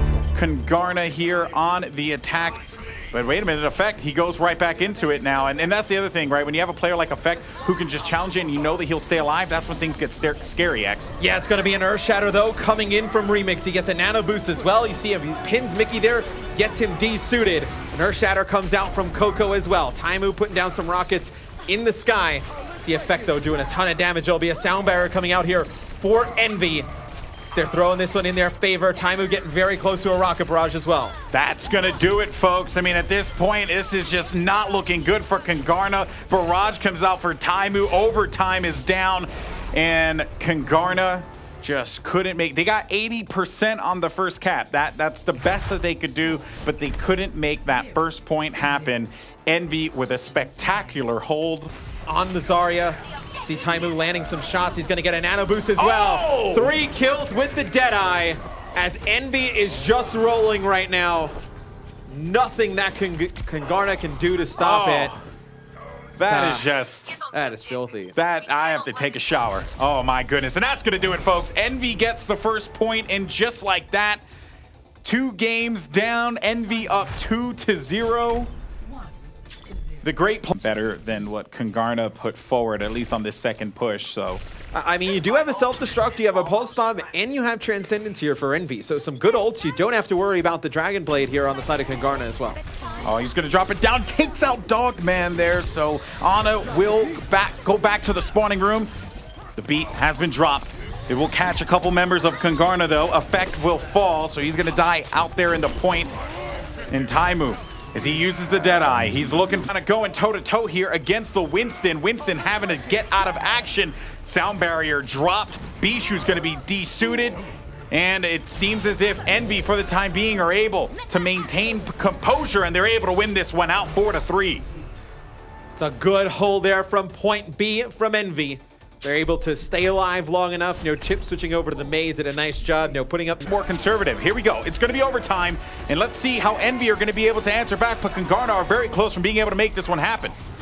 Kungarna here on the attack. But wait a minute, Effect, he goes right back into it now. And, and that's the other thing, right? When you have a player like Effect who can just challenge you and you know that he'll stay alive, that's when things get scary, X. Yeah, it's going to be an Earth Shatter, though, coming in from Remix. He gets a Nano Boost as well. You see him, pins Mickie there, gets him desuited. An Earth Shatter comes out from Cocco as well. Taimou putting down some rockets in the sky. See Effect, though, doing a ton of damage. There'll be a Sound Barrier coming out here for Envy. They're throwing this one in their favor. Taimou getting very close to a rocket barrage as well. That's going to do it, folks. I mean, at this point, this is just not looking good for Kungarna. Barrage comes out for Taimou. Overtime is down, and Kungarna just couldn't make they got 80% on the first cap that that's the best that they could do but they couldn't make that first point happen envy with a spectacular hold on the zarya See Taimou landing some shots. He's going to get a nano boost as well. Oh! Three kills with the Deadeye as Envy is just rolling right now. Nothing that Kungarna can do to stop oh. it. That is just... That is filthy. That, I have to take a shower. Oh my goodness. And that's going to do it, folks. Envy gets the first point, and just like that, two games down. Envy up two to zero the great better than what Kungarna put forward, at least on this second push, so. I mean, you do have a self-destruct, you have a pulse bomb, and you have Transcendence here for Envy. So some good ults. You don't have to worry about the Dragon Blade here on the side of Kungarna as well. Oh, he's gonna drop it down, takes out Dogman there, so Ana will back go back to the spawning room. The beat has been dropped. It will catch a couple members of Kungarna though. Effect will fall, so he's gonna die out there in the point. And Taimou as he uses the Deadeye. He's looking kind of going toe-to-toe -to -toe here against the Winston. Winston having to get out of action. Sound barrier dropped. Bischu's going to be desuited. And it seems as if Envy, for the time being, are able to maintain composure, and they're able to win this one out 4 to three. It's a good hold there from point B from Envy. They're able to stay alive long enough. You know, Chip switching over to the Maids did a nice job, you know, putting up more conservative. Here we go. It's going to be overtime, and let's see how Envy are going to be able to answer back, but Kungarna are very close from being able to make this one happen.